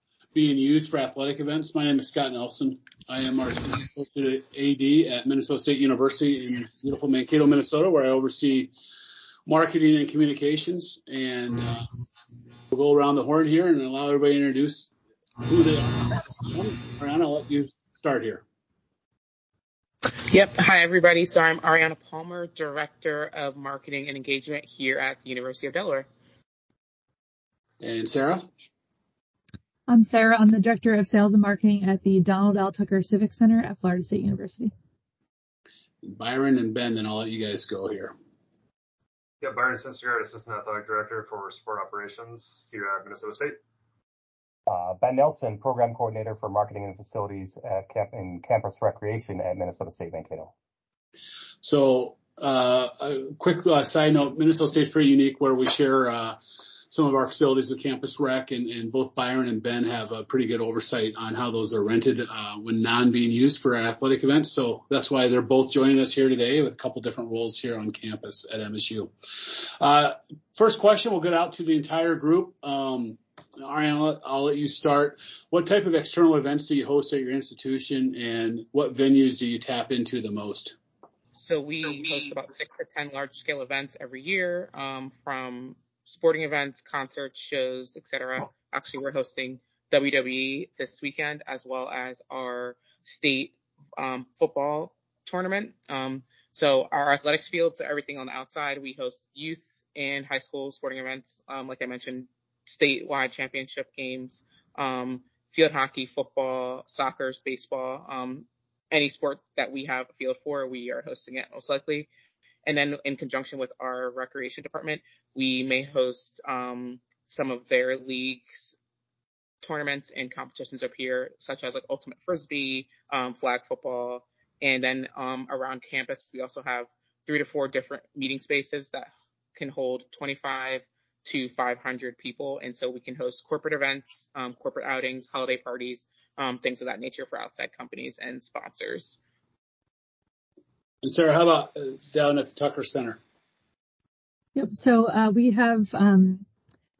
being used for athletic events. My name is Scott Nelsen. I am our associate AD at Minnesota State University in beautiful Mankato, Minnesota, where I oversee marketing and communications. And uh, we'll go around the horn here and allow everybody to introduce who they are. I'll let you start here. Yep. Hi, everybody. So I'm Ariana Palmer, Director of Marketing and Engagement here at the University of Delaware. And Sarah? I'm Sarah. I'm the Director of Sales and Marketing at the Donald L. Tucker Civic Center at Florida State University. Byron and Ben, then I'll let you guys go here. Yeah, Byron Synstegaard, Assistant Athletic Director for Sport Operations here at Minnesota State. Uh, ben Nelson, Program Coordinator for Marketing and Facilities at camp- in Campus Recreation at Minnesota State Mankato. So, uh, a quick uh, side note, Minnesota State's pretty unique where we share uh, some of our facilities with Campus Rec, and, and, both Byron and Ben have a pretty good oversight on how those are rented uh, when non being used for athletic events. So that's why they're both joining us here today with a couple different roles here on campus at MSU. Uh, first question, we'll get out to the entire group. Um, Ariana, I'll let you start. What type of external events do you host at your institution, and what venues do you tap into the most? So we host about six to ten large-scale events every year, um, from sporting events, concerts, shows, etc. Actually, we're hosting WWE this weekend, as well as our state um, football tournament. Um, so our athletics field, so everything on the outside, we host youth and high school sporting events. Um, like I mentioned, statewide championship games, um, field hockey, football, soccer, baseball, um, any sport that we have a field for, we are hosting it most likely. And then in conjunction with our recreation department, we may host um, some of their leagues tournaments and competitions up here, such as like ultimate frisbee, um, flag football, and then um, around campus we also have three to four different meeting spaces that can hold 25 to 500 people. And so we can host corporate events, um, corporate outings, holiday parties, um, things of that nature for outside companies and sponsors. And Sarah, how about uh, down at the Tucker Center? Yep. So uh, we have um,